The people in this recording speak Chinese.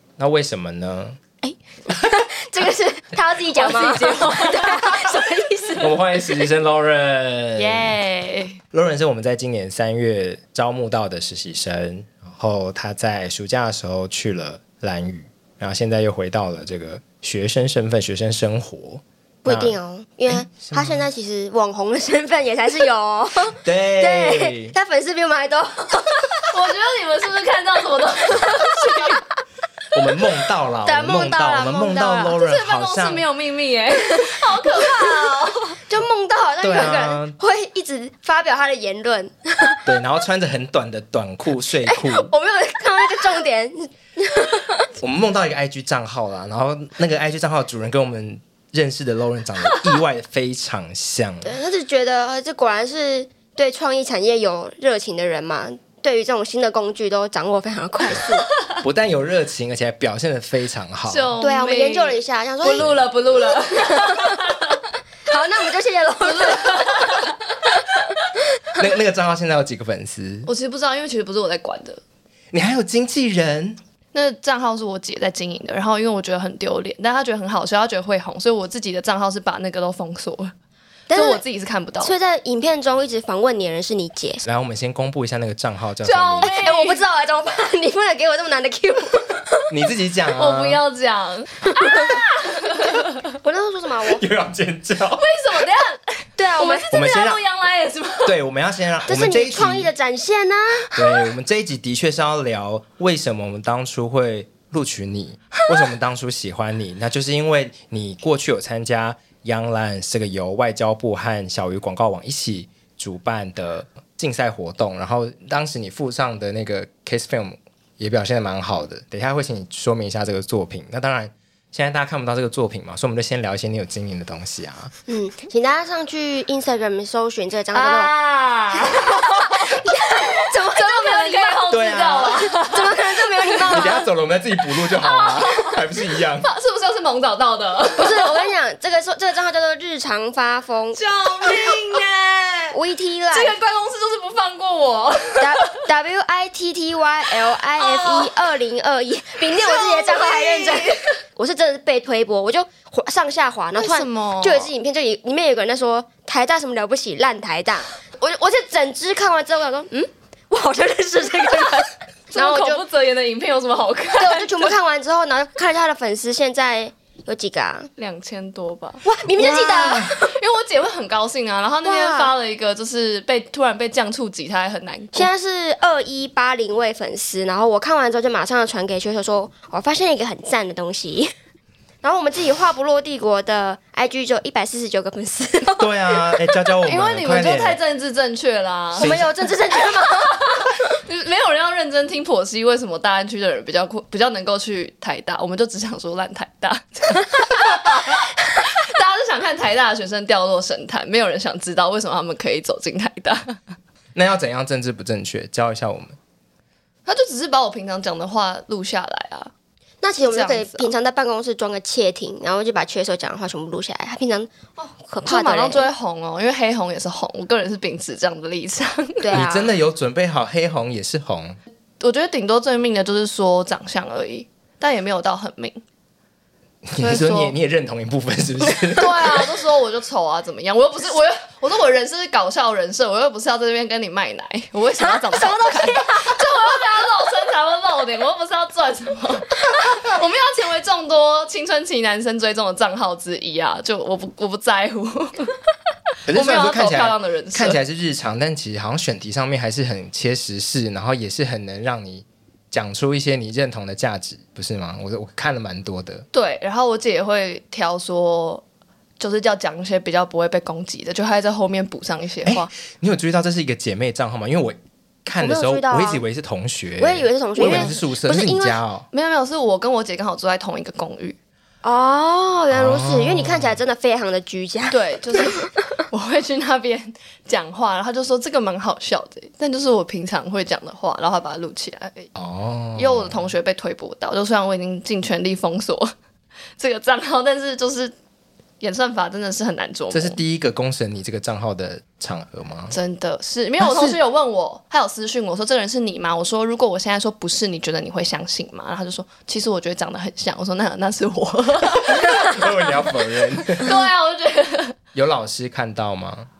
那为什么呢？这个是他要自己讲吗？自己接 对啊什么意思？我们欢迎实习生 Lauren。耶、 Lauren 是我们在今年三月招募到的实习生，然后他在暑假的时候去了兰屿，然后现在又回到了这个学生身份、学生生活。不一定哦，因为他现在其实网红的身份也才是有、 哦，那。对对他粉丝比我们还多。 我觉得你们是不是看到什么东西？ 我们梦到了，对我们梦梦到了我们梦到梦到 Lauren 这办好公室像没有秘密耶、就梦到好像有一个对啊人会一直发表他的言论，对，然后穿着很短的短裤、睡 裤。哎我没有看到那个重点， 我们梦到一个 IG 账号啦，然后那个 IG 账号的主人跟我们认识的 Lauren 长得意外的非常像。对，他就觉得呃这果然是对创意产业有热情的人嘛，对于这种新的工具都掌握非常的快 速。不但有热情，而且还表现的非常好。救命对啊，我们研究了一哎下，想说不录了，不录了。 好，那我们就谢谢龙了。那那个账号现在有几个粉丝？我其实不知道，因为其实不是我在管的，你还有经纪人？那账号是我姐在经营的。然后因为我觉得很丢脸，但她觉得很好笑，她觉得会红，所以我自己的账号是把那个都封锁了，但所以我是，自己是看不到的。所以在影片中一直访问你的人是你姐。来，我们先公布一下那个账号叫救什么名命字？ 哎、我不知道啊，怎么办？ 你不能给我这么难的 Q。你自己讲啊！ 我不，要讲，为我那时候说什么啊？我 又要尖叫。什么？等一下 对啊，我我们们是我真们的先在让录杨来也是吗？对，我们要先让这我是们这你一集，创意的展现啊呐、对我们这一集的确是要聊为什么我们当初会录取你，为什么我们当初喜欢你，那就是因为你过去有参加 Young Land 这个由外交部和小鱼广告网一起主办的竞赛活动，然后当时你附上的那个 case film 也表现的蛮好的，等一下会请你说明一下这个作品。那当然。现在大家看不到这个作品嘛，所以我们就先聊一些你有经营的东西啊。嗯，请大家上去 Instagram 搜寻这个账号叫做啊！ 怎么怎么可能可以控对制到啊啊？， 怎么可能这么有礼貌你等一啊？下走了，我们再自己补录就好了，还不是一样？是不是又是萌找到的？不是，我跟你讲，这个说这个账号叫做日常发疯救命哎、 ，VT 啦，这个怪公司就是不放过我。 W W I T T Y L I F E 二零二一，比念我自己的账号还认 真。我是真的是被推播，我就滑上下滑，然后突为什么然就有一支影片，就有里面有个人在说台大什么了不起，烂台大。我就我就整支看完之后，我想说，嗯，我好像认识这个人。然 然后我后口就不择言的影片有什么好看？对，我就全部看完之后，然后看了一下他的粉丝现在有几个啊？ 两千多吧，哇，明明就记啊得。因为我姐会很高兴啊。然后那天哇发了一个，就是被突然被降触及，她还很难过现。在是二一八零位粉丝，然后我看完之后就马上传给学手说，我发现一个很赞的东西。 然后我们自己话不落帝国的 IG 就一百四十九个粉 丝，对啊，哎、教教我们，因为你快们就点太政治正确啦我，们有政治正确吗？就是没有人要认真听剖析为什么大安区的人比较酷比较能够去台大，我们就只想说烂台 大。大家是想看台大的学生掉落神坛，没有人想知道为什么他们可以走进台大。那要怎样政治不正确？教一下我们。他就只是把我平常讲的话录下来啊。那其实我们就可这以样子哦平常在办公室装个窃听，然后就把缺手讲的话全部录下来。他平常哦，可就怕马的上就嘞，会红哦，因为黑红也是红。我个人是秉持这样的立场，对 啊，你真的有准备好黑红也是红，我觉得顶多最命的就是说长相而已，但也没有到很命。你所以说你也说你也认同一部分是不 是？对啊，我就说我就丑啊，怎么样？我又不是我又我说我人设是搞笑人设，我又不是要在这边跟你卖奶，我为什么要长得啊什么东西？大家露身材会露脸，我又不是要赚什么，我们要成为众多青春期男生追踪的账号之一啊！就我不我不在乎，可是虽然说看起我没有要走漂亮的来人设看起来是日常，但其实好像选题上面还是很切实事，然后也是很能让你讲出一些你认同的价值，不是吗？我我看了蛮多的，对，然后我姐也会挑说，就是要讲一些比较不会被攻击的，就她还在后面补上一些话。你有注意到这是一个姐妹账号吗？因为我看的时候，我没有注意到啊我一直以为是同学，我也以为是同学我以为因你为是宿舍，不是那你因为家哦。没有没有，是我跟我姐刚好住在同一个公寓。哦，原来如此，哦因为你看起来真的非常的居家。 对，就是 我会去那边讲话，然后他就说这个蛮好笑的，欸但就是我平常会讲的话，然后他把它录起来而已。哦，也有我的同学被推播到，就虽然我已经尽全力封锁 这个账号，但是就是演算法真的是很难哦捉摸。这是第一个公审你这个账号的场合吗？ 真的是，没有我同事有问我，他有私讯我说这个人是你吗？我说如果我现在说不是，你觉得你会相信吗？然后他就说其实我觉得长得很像。我说那那是我。因为你要否认， 对啊，我就觉得有老师看到吗？